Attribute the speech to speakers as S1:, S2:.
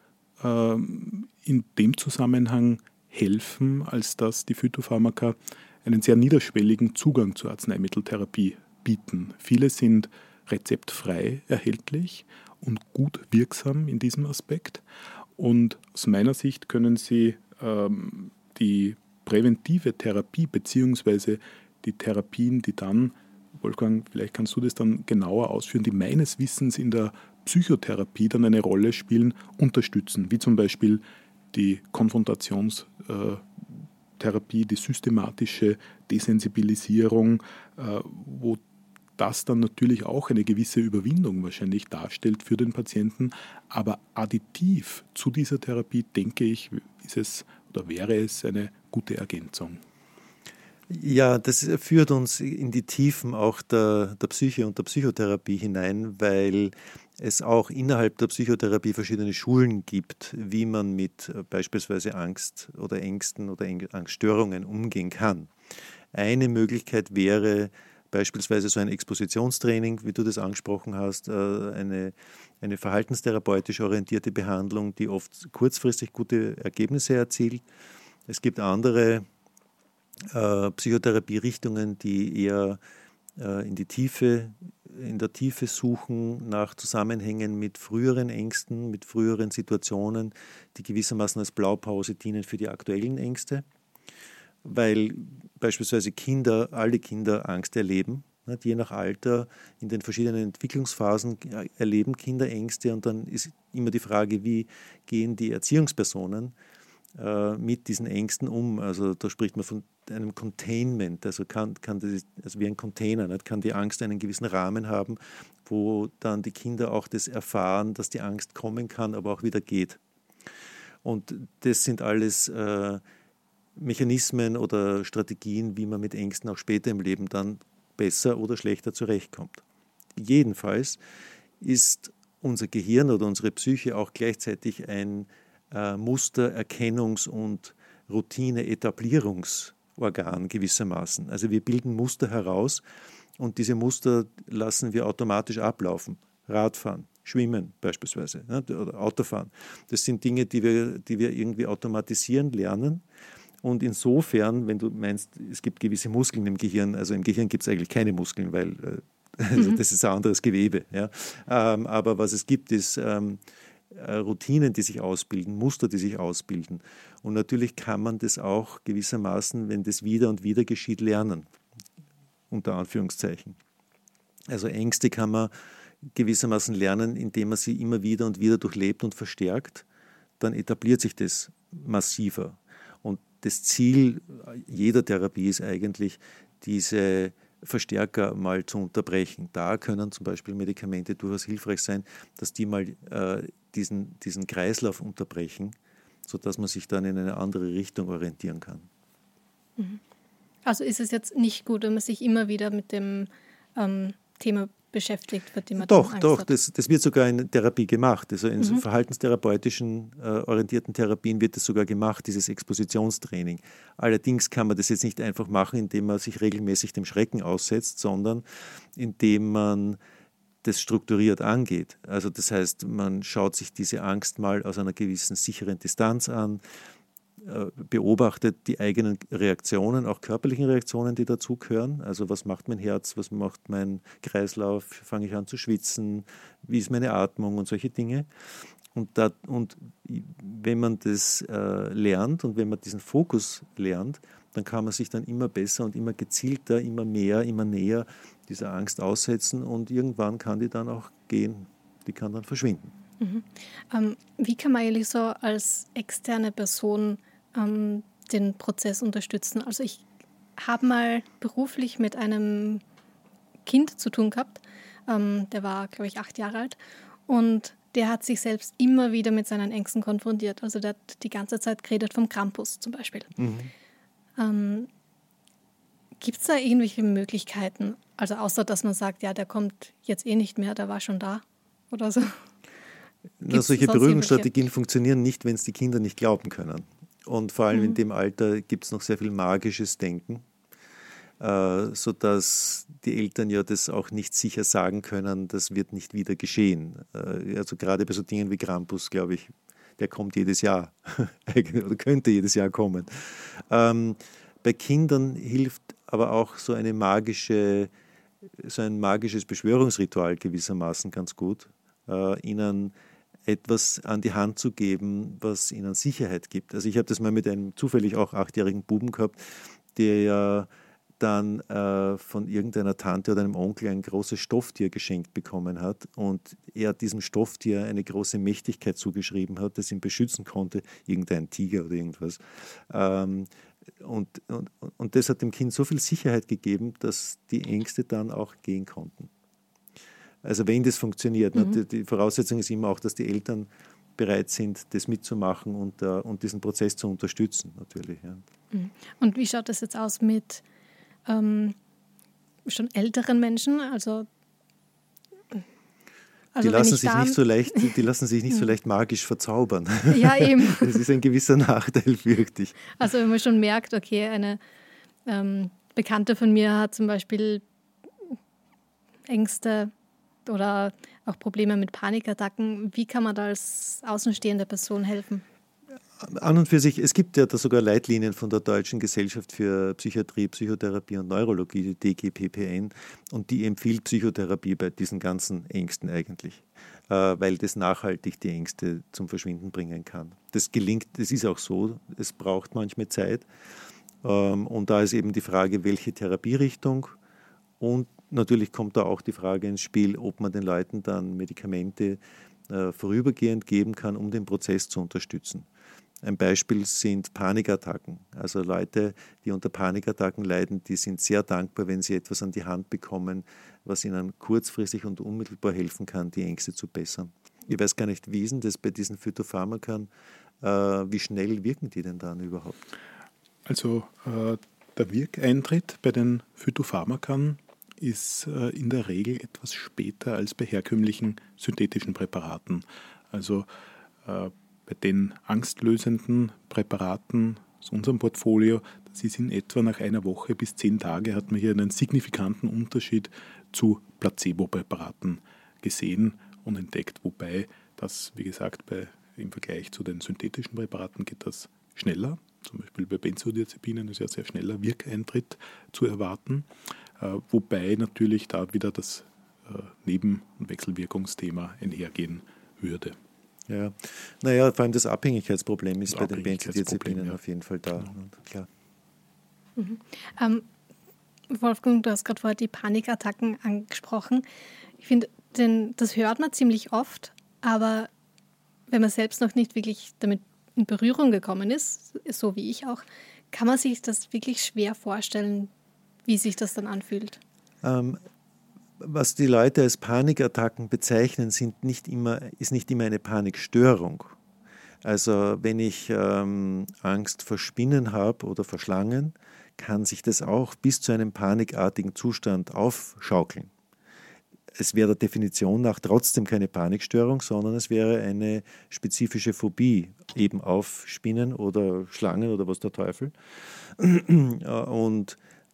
S1: ähm, in dem Zusammenhang helfen, als dass die Phytopharmaka einen sehr niederschwelligen Zugang zur Arzneimitteltherapie bieten. Viele sind rezeptfrei erhältlich und gut wirksam in diesem Aspekt. Und aus meiner Sicht können sie ähm, die präventive Therapie beziehungsweise die Therapien, die dann, Wolfgang, vielleicht kannst du das dann genauer ausführen, die meines Wissens in der Psychotherapie dann eine Rolle spielen, unterstützen, wie zum Beispiel die Konfrontationstherapie, die systematische Desensibilisierung, äh, wo das dann natürlich auch eine gewisse Überwindung wahrscheinlich darstellt für den Patienten. Aber additiv zu dieser Therapie, denke ich, ist es oder wäre es eine gute Ergänzung.
S2: Ja, das führt uns in die Tiefen auch der, der Psyche und der Psychotherapie hinein, weil es auch innerhalb der Psychotherapie verschiedene Schulen gibt, wie man mit äh, beispielsweise Angst oder Ängsten oder Angststörungen umgehen kann. Eine Möglichkeit wäre beispielsweise so ein Expositionstraining, wie du das angesprochen hast, äh, eine, eine verhaltenstherapeutisch orientierte Behandlung, die oft kurzfristig gute Ergebnisse erzielt. Es gibt andere äh, Psychotherapierichtungen, die eher äh, in die Tiefe, in der Tiefe suchen nach Zusammenhängen mit früheren Ängsten, mit früheren Situationen, die gewissermaßen als Blaupause dienen für die aktuellen Ängste weil beispielsweise Kinder, alle Kinder Angst erleben. Nicht? Je nach Alter, in den verschiedenen Entwicklungsphasen erleben Kinder Ängste und dann ist immer die Frage, wie gehen die Erziehungspersonen äh, mit diesen Ängsten um. Also da spricht man von einem Containment, also kann, kann das, also wie ein Container, nicht? kann die Angst einen gewissen Rahmen haben, wo dann die Kinder auch das erfahren, dass die Angst kommen kann, aber auch wieder geht. Und das sind alles äh, Mechanismen oder Strategien, wie man mit Ängsten auch später im Leben dann besser oder schlechter zurechtkommt. Jedenfalls ist unser Gehirn oder unsere Psyche auch gleichzeitig ein äh, Mustererkennungs- und Routine-Etablierungsorgan gewissermaßen. Also wir bilden Muster heraus und diese Muster lassen wir automatisch ablaufen. Radfahren, Schwimmen beispielsweise ne, oder Autofahren. Das sind Dinge, die wir, die wir irgendwie automatisieren lernen. Und insofern, wenn du meinst, es gibt gewisse Muskeln im Gehirn, also im Gehirn gibt es eigentlich keine Muskeln, weil also das ist ein anderes Gewebe. Ja. Ähm, aber was es gibt, ist ähm, äh, Routinen, die sich ausbilden, Muster, die sich ausbilden. Und natürlich kann man das auch gewissermaßen, wenn das wieder und wieder geschieht, lernen. Unter Anführungszeichen. Also Ängste kann man gewissermaßen lernen, indem man sie immer wieder und wieder durchlebt und verstärkt. Dann etabliert sich das massiver. Und das Ziel jeder Therapie ist eigentlich, diese Verstärker mal zu unterbrechen. Da können zum Beispiel Medikamente durchaus hilfreich sein, dass die mal äh, diesen, diesen Kreislauf unterbrechen, sodass man sich dann in eine andere Richtung orientieren kann.
S3: Mhm. Also ist es jetzt nicht gut, wenn man sich immer wieder mit dem ähm, Thema beschäftigt wird, man
S2: Doch, doch, das, das, wird sogar in Therapie gemacht. Also in mhm. verhaltenstherapeutischen äh, orientierten Therapien wird das sogar gemacht, dieses Expositionstraining. Allerdings kann man das jetzt nicht einfach machen, indem man sich regelmäßig dem Schrecken aussetzt, sondern indem man das strukturiert angeht. Also das heißt, man schaut sich diese Angst mal aus einer gewissen sicheren Distanz an, äh, beobachtet die eigenen Reaktionen, auch körperlichen Reaktionen, die dazugehören. Also was macht mein Herz, was macht mein Kreislauf, fange ich an zu schwitzen, wie ist meine Atmung und solche Dinge. Und, da, und wenn man das äh, lernt und wenn man diesen Fokus lernt, dann kann man sich dann immer besser und immer gezielter, immer mehr, immer näher dieser Angst aussetzen und irgendwann kann die dann auch gehen, die kann dann verschwinden.
S3: Mhm. Ähm, wie kann man eigentlich so als externe Person ähm, den Prozess unterstützen. Also ich habe mal beruflich mit einem Kind zu tun gehabt. Ähm, der war, glaube ich, acht Jahre alt. Und der hat sich selbst immer wieder mit seinen Ängsten konfrontiert. Also der hat die ganze Zeit geredet vom Krampus zum Beispiel. Mhm. Ähm, Gibt es da irgendwelche Möglichkeiten? Also außer, dass man sagt, ja, der kommt jetzt eh nicht mehr, der war schon da oder so.
S2: Na, solche Beruhigungsstrategien funktionieren nicht, wenn es die Kinder nicht glauben können. Und vor allem mhm. in dem Alter gibt es noch sehr viel magisches Denken, äh, sodass die Eltern ja das auch nicht sicher sagen können, das wird nicht wieder geschehen. Äh, also gerade bei so Dingen wie Krampus, glaube ich, der kommt jedes Jahr oder könnte jedes Jahr kommen. Ähm, bei Kindern hilft aber auch so eine magische, so ein magisches Beschwörungsritual gewissermaßen ganz gut, äh, ihnen etwas an die Hand zu geben, was ihnen Sicherheit gibt. Also ich habe das mal mit einem zufällig auch achtjährigen Buben gehabt, der ja dann äh, von irgendeiner Tante oder einem Onkel ein großes Stofftier geschenkt bekommen hat und er diesem Stofftier eine große Mächtigkeit zugeschrieben hat, das ihn beschützen konnte, irgendein Tiger oder irgendwas. Ähm, und, und, und das hat dem Kind so viel Sicherheit gegeben, dass die Ängste dann auch gehen konnten. Also wenn das funktioniert. Ne, mhm. Ne, die, Voraussetzung ist immer auch, dass die Eltern bereit sind, das mitzumachen und, uh, und diesen Prozess zu unterstützen, natürlich. Ja.
S3: Mhm. Und wie schaut das jetzt aus mit ähm, schon älteren Menschen? Also,
S2: also die, lassen sich nicht so leicht, die lassen sich nicht so leicht magisch verzaubern.
S3: Ja, eben.
S2: Das ist ein gewisser Nachteil, fürchte ich.
S3: Also wenn man schon merkt, okay, eine ähm, Bekannte von mir hat zum Beispiel Ängste oder auch Probleme mit Panikattacken. Wie kann man da als außenstehende Person helfen?
S2: An und für sich, es gibt ja da sogar Leitlinien von der Deutschen Gesellschaft für Psychiatrie, Psychotherapie und Neurologie, die DGPPN, und die empfiehlt Psychotherapie bei diesen ganzen Ängsten eigentlich, äh, weil das nachhaltig die Ängste zum Verschwinden bringen kann. Das gelingt, das ist auch so, es braucht manchmal Zeit. Ähm, und da ist eben die Frage, welche Therapierichtung und natürlich kommt da auch die Frage ins Spiel, ob man den Leuten dann Medikamente äh, vorübergehend geben kann, um den Prozess zu unterstützen. Ein Beispiel sind Panikattacken. Also Leute, die unter Panikattacken leiden, die sind sehr dankbar, wenn sie etwas an die Hand bekommen, was ihnen kurzfristig und unmittelbar helfen kann, die Ängste zu bessern. Ich weiß gar nicht, wie ist das bei diesen Phytopharmakern? Äh, wie schnell wirken die denn dann überhaupt?
S1: Also äh, der Wirkeintritt bei den Phytopharmakern ist äh, in der Regel etwas später als bei herkömmlichen synthetischen Präparaten. Also äh, bei den angstlösenden Präparaten aus unserem Portfolio, das ist in etwa nach einer Woche bis zehn Tage, hat man hier einen signifikanten Unterschied zu Placebo-Präparaten gesehen und entdeckt, wobei das, wie gesagt, bei, im Vergleich zu den synthetischen Präparaten geht das schneller. Zum Beispiel bei Benzodiazepinen ist ja sehr schneller Wirkeintritt zu erwarten, äh, wobei natürlich da wieder das äh, Neben- und Wechselwirkungsthema einhergehen würde.
S2: Ja, naja, vor allem das Abhängigkeitsproblem ist bei den Benzodiazepinen ja. auf jeden Fall da. Genau. Klar.
S3: Mhm. Ähm, Wolfgang, du hast gerade vorher die Panikattacken angesprochen. Ich finde, das hört man ziemlich oft, aber wenn man selbst noch nicht wirklich damit in Berührung gekommen ist, so wie ich auch, kann man sich das wirklich schwer vorstellen, wie sich das dann anfühlt.
S2: Ähm, was die Leute als Panikattacken bezeichnen, sind nicht immer, ist nicht immer eine Panikstörung. Also wenn ich ähm, Angst vor Spinnen habe oder vor Schlangen, kann sich das auch bis zu einem panikartigen Zustand aufschaukeln. Es wäre der Definition nach trotzdem keine Panikstörung, sondern es wäre eine spezifische Phobie eben auf Spinnen oder Schlangen oder was der Teufel. Und